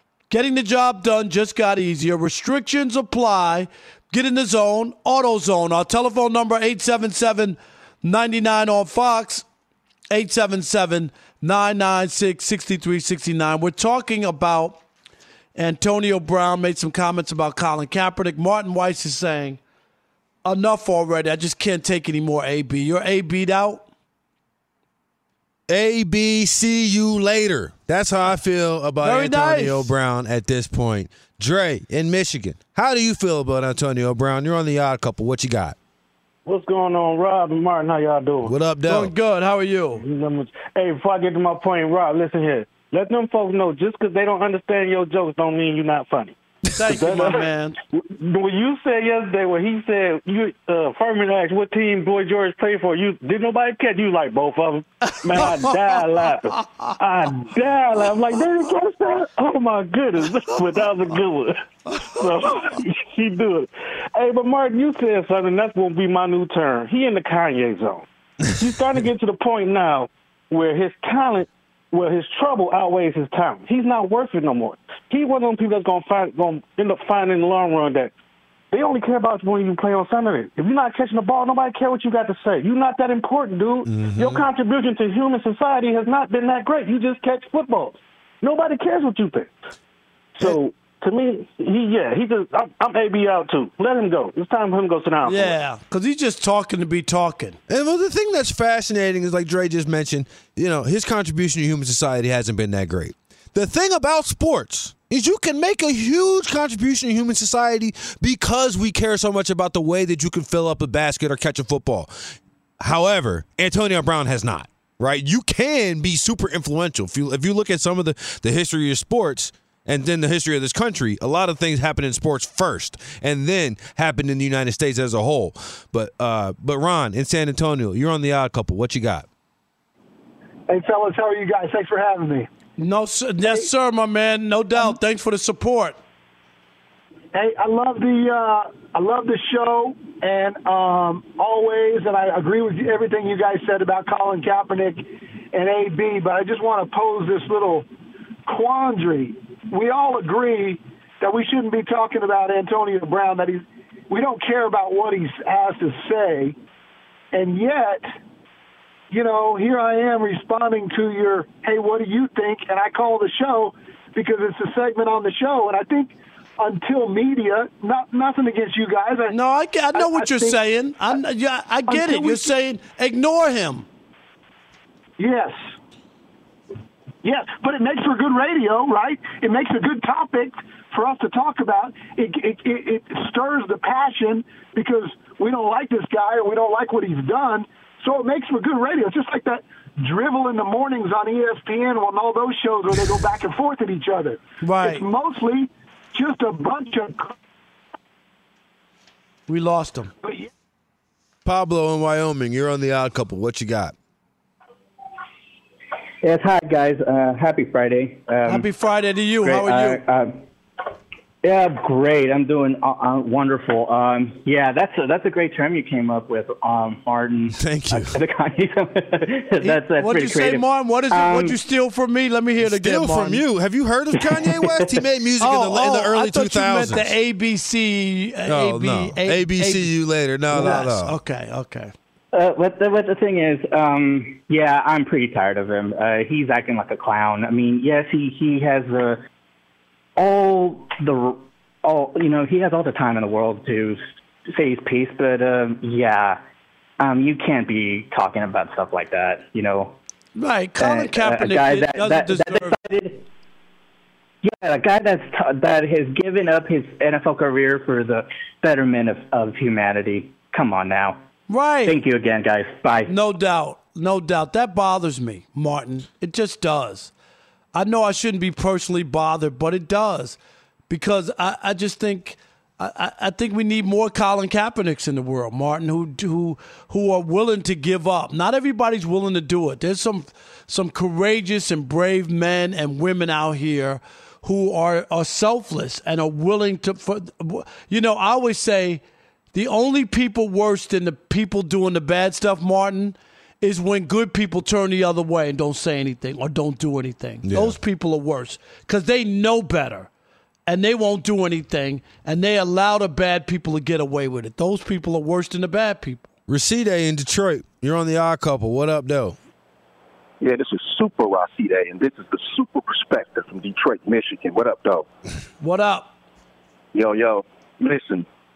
Getting the job done just got easier. Restrictions apply. Get in the zone, AutoZone. Our telephone number 877 99 on Fox, 877 996 6369. We're talking about Antonio Brown made some comments about Colin Kaepernick. Martin Weiss is saying, enough already. I just can't take any more AB. You're AB'd out? A B see you later. That's how I feel about Very Antonio nice. Brown at this point. Dre in Michigan. How do you feel about Antonio Brown? You're on the odd couple. What you got? What's going on, Rob and Martin? How y'all doing? What up, Dell? Doing good. How are you? Hey, before I get to my point, Rob, listen here. Let them folks know just because they don't understand your jokes don't mean you're not funny. Thank you, my man. When you said yesterday, when he said you uh, Furman asked what team Boy George played for, you did nobody catch you like both of them. Man, I died laughing. I died laughing. I'm like, they didn't catch that. Oh my goodness, but that was a good one. So she do it. Hey, but Martin, you said something. That's gonna be my new term. He in the Kanye zone. He's starting to get to the point now where his talent well, his trouble outweighs his talent. He's not worth it no more. He's one of them people that's gonna find, gonna end up finding in the long run that they only care about when you play on Sunday. If you're not catching the ball, nobody care what you got to say. You're not that important, dude. Mm-hmm. Your contribution to human society has not been that great. You just catch footballs. Nobody cares what you think. So to me, he yeah, he just I'm, I'm AB out too. Let him go. It's time for him to go sit down. Yeah, because he's just talking to be talking. And well, the thing that's fascinating is, like Dre just mentioned, you know, his contribution to human society hasn't been that great. The thing about sports is you can make a huge contribution to human society because we care so much about the way that you can fill up a basket or catch a football. However, Antonio Brown has not. Right? You can be super influential. If you if you look at some of the the history of sports, and then the history of this country, a lot of things happen in sports first, and then happen in the United States as a whole. But uh, but Ron in San Antonio, you're on the odd couple. What you got? Hey, fellas, how are you guys? Thanks for having me. No, sir. Yes, sir, my man. No doubt. Thanks for the support. Hey, I love the uh, I love the show, and um, always, and I agree with everything you guys said about Colin Kaepernick and AB. But I just want to pose this little quandary. We all agree that we shouldn't be talking about Antonio Brown. That he's we don't care about what he has to say, and yet, you know, here I am responding to your hey, what do you think? And I call the show because it's a segment on the show, and I think until media, not nothing against you guys. I, no, I, I know what you're think- saying. I, yeah, I get it. You're saying ignore him. Yes. Yes, but it makes for good radio, right? It makes a good topic for us to talk about. It, it, it, it stirs the passion because we don't like this guy or we don't like what he's done. So it makes for good radio. It's just like that drivel in the mornings on ESPN on all those shows where they go back and forth at each other. Right. It's mostly just a bunch of. We lost him. Pablo in Wyoming, you're on the odd couple. What you got? Yes, hi guys. Uh, happy Friday. Um, Happy Friday to you. great. How are you? Uh, uh, yeah, great. I'm doing uh, uh, wonderful. Um, yeah, that's a, that's a great term you came up with, um, Martin. Thank you. that's that's What'd pretty you say, creative. Martin? What is it? What'd Um, you steal from me? Let me hear it again. Steal from you. Have you heard of Kanye West? He made music in, the, in the oh, early I thought 2000s. You meant the ABC. Uh, No, AB, no. A- ABC you later. No, no, no. Okay, okay. Uh, but the, but the thing is, um, yeah, I'm pretty tired of him. Uh, he's acting like a clown. I mean, yes, he he has uh, all the all you know he has all the time in the world to say his piece, but um, yeah, um, you can't be talking about stuff like that. You know, Right, Colin Uh, Kaepernick a guy it that- doesn't that- deserve. that decided- yeah, a guy that's t- that has given up his NFL career for the betterment of, of humanity. Come on now. Right. Thank you again, guys. Bye. No doubt. No doubt. That bothers me, Martin. It just does. I know I shouldn't be personally bothered, but it does. Because I, I just think I, I- think we need more Colin Kaepernicks in the world, Martin, who who who are willing to give up. Not everybody's willing to do it. There's some some courageous and brave men and women out here who are are selfless and are willing to for you know, I always say the only people worse than the people doing the bad stuff, Martin, is when good people turn the other way and don't say anything or don't do anything. Those people are worse because they know better and they won't do anything and they allow the bad people to get away with it. Those people are worse than the bad people. Raside in Detroit. You're on the odd couple. What up, though? Yeah, this is Super Rosita, and this is the Super Perspective from Detroit, Michigan. What up, though? What up? Yo, yo, listen.